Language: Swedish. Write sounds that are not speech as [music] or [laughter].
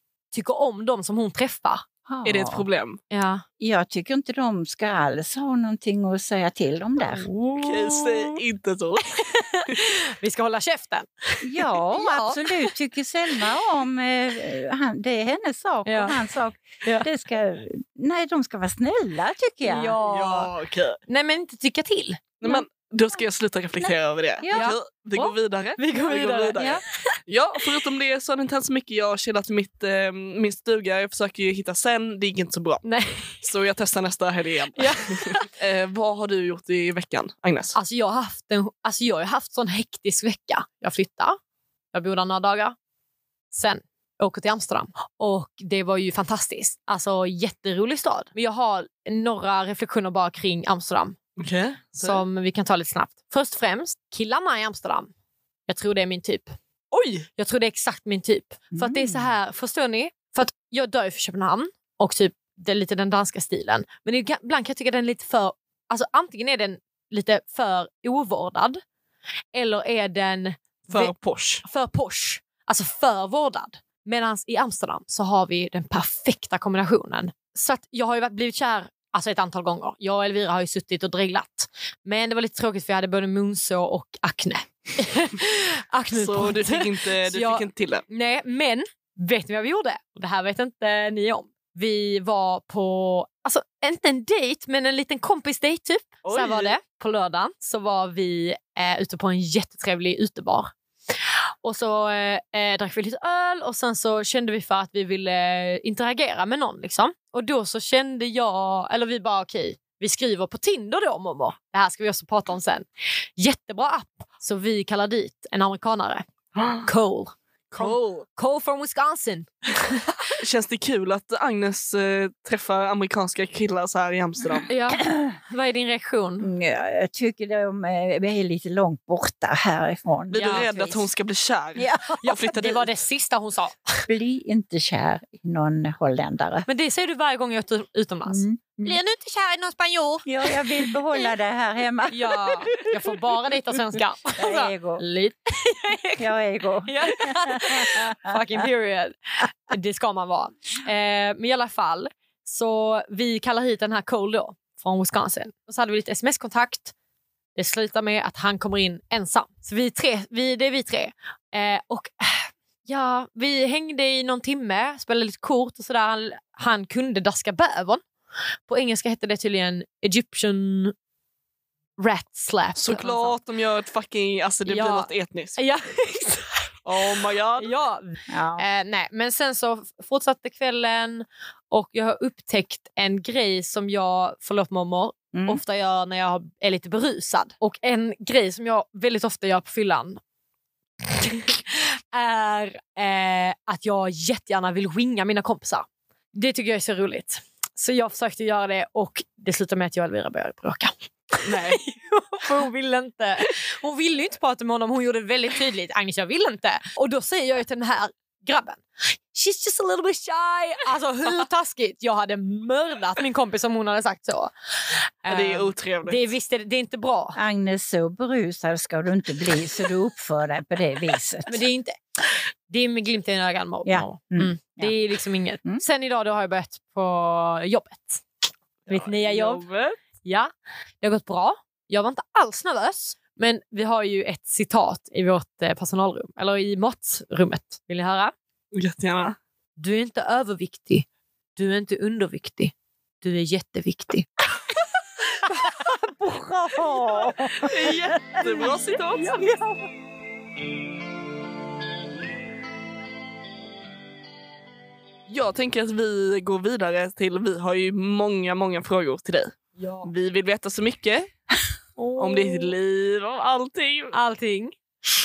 tycker om dem som hon träffar? Är det ett problem? Ja. Jag tycker inte de ska alls ha någonting att säga till om där. Okej, säg inte så. Vi ska hålla käften. [laughs] Ja, Ja. absolut. Tycker Selma om... Eh, han, det är hennes sak Ja. och hans sak. Ja. Det ska, nej, de ska vara snälla tycker jag. Ja, okej. Nej, men inte tycka till. Nej, men Då ska jag sluta reflektera över det. Ja. Okej, Vi går Ja. vidare. Vi går vidare. Ja. Ja, förutom det så är det inte hänt så mycket. Jag har chillat i mitt, eh, min stuga. Jag försöker ju hitta sen. Det gick inte så bra. Nej. Så jag testar nästa helg igen. Ja. eh, vad har du gjort i veckan, Agnes? Alltså, jag har haft en alltså, jag har haft sån hektisk vecka. Jag flyttar, jag bor där några dagar. Sen åker till Amsterdam. Och det var ju fantastiskt. Alltså jätterolig stad. Men jag har några reflektioner bara kring Amsterdam. Okej. som vi kan ta lite snabbt. Först och främst, killarna i Amsterdam. Jag tror det är min typ. Oj! Jag tror det är exakt min typ. För att det är så här, förstår ni? För att jag dör ju för Köpenhamn och typ det är lite den danska stilen. Men det- ibland kan jag tycka den är lite för, alltså antingen är den lite för ovårdad eller är den För vi- Porsche. för posh, alltså för vårdad. Medan i Amsterdam så har vi den perfekta kombinationen. Så att jag har ju varit- blivit kär alltså ett antal gånger. Jag och Elvira har ju suttit och dreglat. Men det var lite tråkigt för jag hade både munsår och [laughs] akne. Så Akneutbrott. du fick inte, du Så jag- fick inte till det. [laughs] Nej, men vet ni vad vi gjorde? Och Det här vet inte ni om. Vi var på, alltså inte en dejt, men en liten kompisdejt typ. Så här Oj. var det. På lördagen så var vi eh, ute på en jättetrevlig utebar. Och så eh, eh, drack vi lite öl och sen så kände vi för att vi ville eh, interagera med någon. Liksom. Och då så kände jag, eller vi bara okej, vi skriver på Tinder då Momo. Det här ska vi också prata om sen. Jättebra app. Så vi kallar dit en amerikanare, Cole. Cool. Cole from Wisconsin. Känns det kul att Agnes eh, träffar amerikanska killar så här i Amsterdam? Ja. [clears throat] Vad är din reaktion? Mm, ja, Jag tycker de eh, är lite långt borta härifrån. Blir Ja, du rädd att precis. hon ska bli kär? [laughs] Ja. Jag flyttar Det dit. var det sista hon sa. Bli inte kär i någon holländare. Men det säger du varje gång jag är ut- utomlands. Mm. Blir du inte kär i någon spanjor? Ja, jag vill behålla det här hemma. Ja, jag får bara dejta svenskar. Jag är ego. Lite. Jag är ego. Ja. [laughs] Fucking period. Det ska man vara. Eh, men i alla fall, så vi kallar hit den här Cole då, från Wisconsin. Och så hade vi lite sms-kontakt. Det slutar med att han kommer in ensam. Så vi är tre, vi, det är vi tre. Eh, och eh, ja, vi hängde i någon timme, spelade lite kort och sådär. Han, han kunde daska bävern. På engelska hette det tydligen Egyptian rat slap. Såklart de gör ett fucking... Alltså det blir Ja. något etniskt. Ja, [laughs] exakt. Oh my [laughs] god. ja, Ja. Eh, nej, men sen så f- fortsatte kvällen och jag har upptäckt en grej som jag, förlåt mormor, Mm. ofta gör när jag är lite berusad. Och en grej som jag väldigt ofta gör på fyllan [laughs] är eh, att jag jättegärna vill winga mina kompisar. Det tycker jag är så roligt. Så jag försökte göra det och det slutade med att jag och Elvira började bråka. Nej. För hon ville inte. Hon ville ju inte prata med honom. Hon gjorde det väldigt tydligt. Agnes, jag vill inte. Och då säger jag ju till den här grabben. She's just a little bit shy. Alltså hur taskigt? Jag hade mördat min kompis om hon hade sagt så. Ja, Det är Ehm, otrevligt. det är, visst, är det, det är inte bra. Agnes, så berusad ska du inte bli så du uppför dig på det [laughs] viset. Men det är inte... Det är med glimten i ögat. mormor. Ja. Mm. Mm. Det är liksom inget. Mm. Sen idag då har jag börjat på jobbet. Mitt nya jobb. Jobbet. Ja, det har gått bra. Jag var inte alls nervös. Men vi har ju ett citat i vårt eh, personalrum, eller i matrummet. Vill ni höra? Jättegärna. Du är inte överviktig. Du är inte underviktig. Du är jätteviktig. Bra! Det är jättebra citat. Jag tänker att vi går vidare till, vi har ju många, många frågor till dig. Ja. Vi vill veta så mycket om Oh. ditt liv, om allting. Allting.